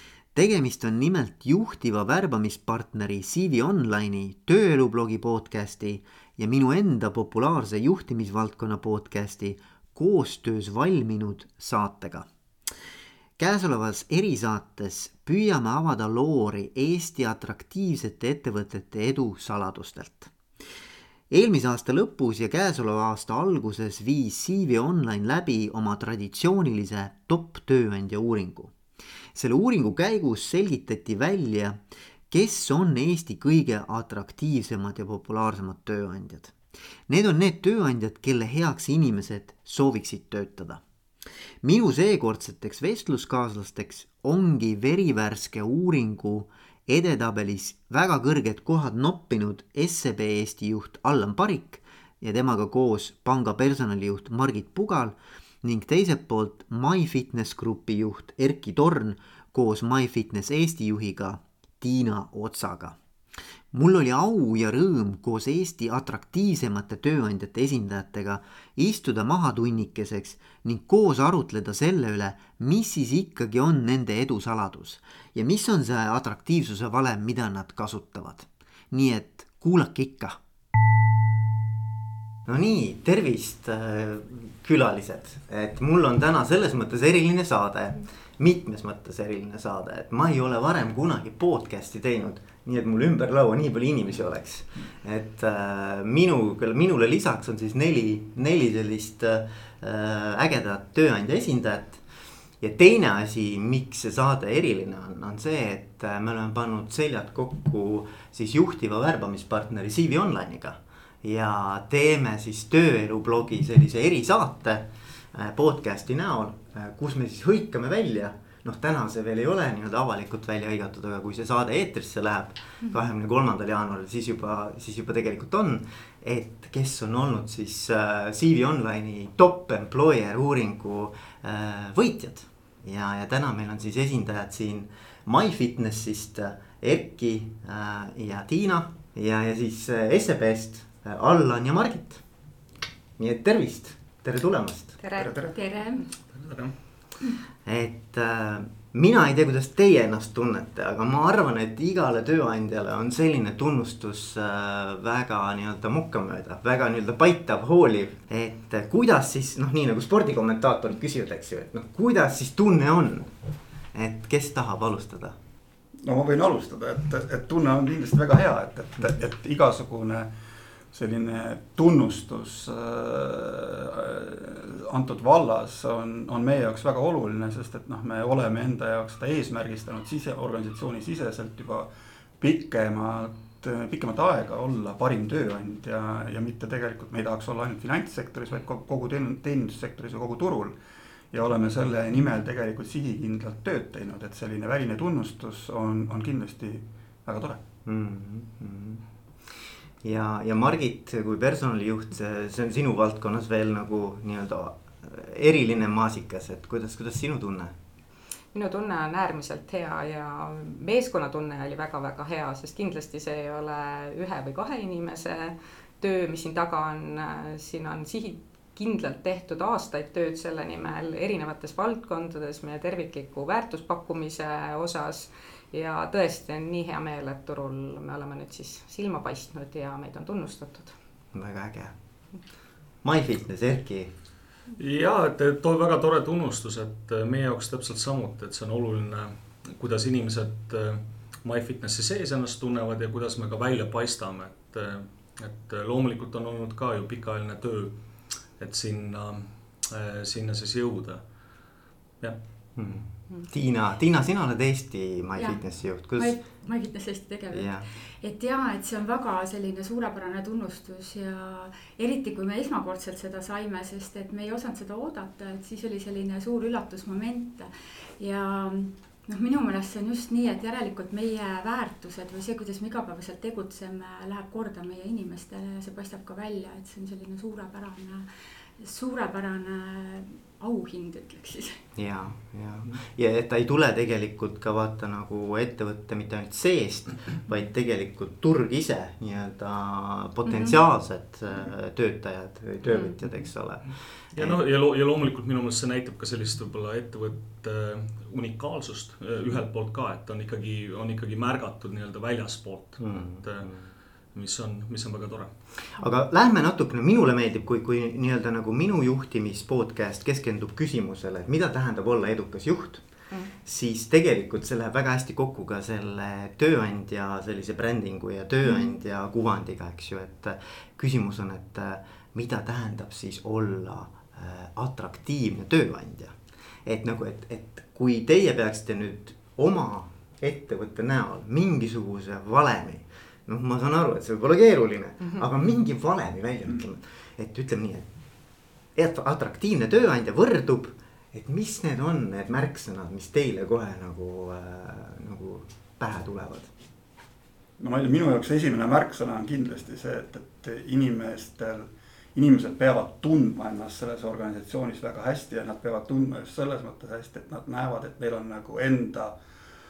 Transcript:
tegemist on nimelt juhtiva värbamispartneri CV Online'i tööelublogi podcasti ja minu enda populaarse juhtimisvaldkonna podcasti koostöös valminud saatega käesolevas erisaates püüame avada loori Eesti atraktiivsete ettevõtete edu saladustelt. eelmise aasta lõpus ja käesoleva aasta alguses viis CV Online läbi oma traditsioonilise top tööandja uuringu. selle uuringu käigus selgitati välja, kes on Eesti kõige atraktiivsemad ja populaarsemad tööandjad. Need on need tööandjad, kelle heaks inimesed sooviksid töötada minu seekordseteks vestluskaaslasteks ongi verivärske uuringu edetabelis väga kõrged kohad noppinud SEB Eesti juht Allan Parik ja temaga koos panga personalijuht Margit Pugal ning teiselt poolt MyFitness Grupi juht Erkki Torn koos MyFitness Eesti juhiga Tiina Otsaga mul oli au ja rõõm koos Eesti atraktiivsemate tööandjate esindajatega istuda maha tunnikeseks ning koos arutleda selle üle, mis siis ikkagi on nende edu saladus ja mis on see atraktiivsuse valem, mida nad kasutavad. nii et kuulake ikka. no nii, tervist äh, külalised, et mul on täna selles mõttes eriline saade, mitmes mõttes eriline saade, et ma ei ole varem kunagi podcast'i teinud nii et mul ümber laua nii palju inimesi oleks. et äh, minu, minule lisaks on siis neli, neli sellist äh, ägedat tööandja esindajat. ja teine asi, miks see saade eriline on, on see, et äh, me oleme pannud seljad kokku siis juhtiva värbamispartneri CV Online'iga. ja teeme siis tööelu blogi sellise erisaate äh, podcast'i näol, äh, kus me siis hõikame välja noh, täna see veel ei ole nii-öelda avalikult välja hõigatud, aga kui see saade eetrisse läheb mhm. kahekümne kolmandal jaanuaril, siis juba, siis juba tegelikult on. et kes on olnud siis äh, CV Online'i top employer uuringu äh, võitjad. ja, ja täna meil on siis esindajad siin MyFitnessist äh, Erki äh, ja Tiina ja, ja siis äh, SEB-st äh, Allan ja Margit. nii et tervist, tere tulemast. tere, tere, tere. tere. Et äh, mina ei tea, kuidas teie ennast tunnete, aga ma arvan, et igale tööandjale on selline tunnustus äh, väga nii-öelda mokkamööda, väga nii-öelda paitav, hooliv. et äh, kuidas siis noh, nii nagu spordikommentaatorid küsivad, eks ju, et noh, kuidas siis tunne on. et kes tahab alustada? no ma võin alustada, et, et tunne on kindlasti väga hea, et, et, et igasugune äh, selline tunnustus äh, antud vallas on, on meie jaoks väga oluline, sest et noh, me oleme enda jaoks seda eesmärgistanud sise, organisatsiooni siseselt juba pikemat, pikemat aega olla parim tööandja ja mitte tegelikult me ei tahaks olla ainult finantssektoris, vaid kogu teenindussektoris ja kogu turul. ja oleme selle nimel tegelikult sihikindlalt tööd teinud, et selline väline tunnustus on, on kindlasti väga tore mm. -hmm ja, ja Margit kui personalijuht, see on sinu valdkonnas veel nagu nii-öelda eriline maasikas, et kuidas, kuidas sinu tunne? minu tunne on äärmiselt hea ja meeskonnatunne oli väga-väga hea, sest kindlasti see ei ole ühe või kahe inimese töö, mis siin taga on, siin on sihid kindlalt tehtud aastaid tööd selle nimel erinevates valdkondades meie tervikliku väärtuspakkumise osas ja tõesti on nii hea meel, et turul me oleme nüüd siis silma paistnud ja meid on tunnustatud. väga äge. MyFitness, Erki. ja, et, et väga tore tunnustus, et meie jaoks täpselt samuti, et see on oluline, kuidas inimesed äh, MyFitnessi sees ennast tunnevad ja kuidas me ka välja paistame, et, et loomulikult on olnud ka ju pikaajaline töö, et sinna, äh, sinna siis jõuda, jah hmm Tiina, Tiina, sina oled Eesti MyFitnessi juht, kuidas? MyFitness Eesti tegevjuht, et ja, et see on väga selline suurepärane tunnustus ja eriti, kui me esmakordselt seda saime, sest et me ei osanud seda oodata, et siis oli selline suur üllatusmoment. Ja noh, minu meelest see on just nii, et järelikult meie väärtused või see, kuidas me igapäevaselt tegutseme, läheb korda meie inimestele ja see paistab ka välja, et see on selline suurepärane suurepärane auhind, ütleks siis. ja, ja, ja et ta ei tule tegelikult ka vaata nagu ettevõtte mitte ainult seest, vaid tegelikult turg ise nii-öelda potentsiaalsed mm -hmm. töötajad või töövõtjad, eks ole. ja noh, ja, lo ja loomulikult minu meelest see näitab ka sellist võib-olla ettevõtte unikaalsust äh, ühelt poolt ka, et on ikkagi, on ikkagi märgatud nii-öelda väljaspoolt mm, -hmm. et äh, mis on, mis on väga tore. aga lähme natukene, minule meeldib, kui, kui nii-öelda nagu minu juhtimis podcast keskendub küsimusele, et mida tähendab olla edukas juht mm.. siis tegelikult see läheb väga hästi kokku ka selle tööandja sellise brändingu ja tööandja mm. kuvandiga, eks ju, et. küsimus on, et mida tähendab siis olla äh, atraktiivne tööandja. et nagu, et, et kui teie peaksite nüüd oma ettevõtte näol mingisuguse valemi noh, ma saan aru, et see võib olla keeruline mm, -hmm. aga mingi valemi välja ütlema. et ütleme nii, et atraktiivne tööandja võrdub, et mis need on need märksõnad, mis teile kohe nagu äh,, nagu pähe tulevad? no ma ei tea, minu jaoks esimene märksõna on kindlasti see, et, et inimestel, inimesed peavad tundma ennast selles organisatsioonis väga hästi ja nad peavad tundma just selles mõttes hästi, et nad näevad, et neil on nagu enda äh, Äh,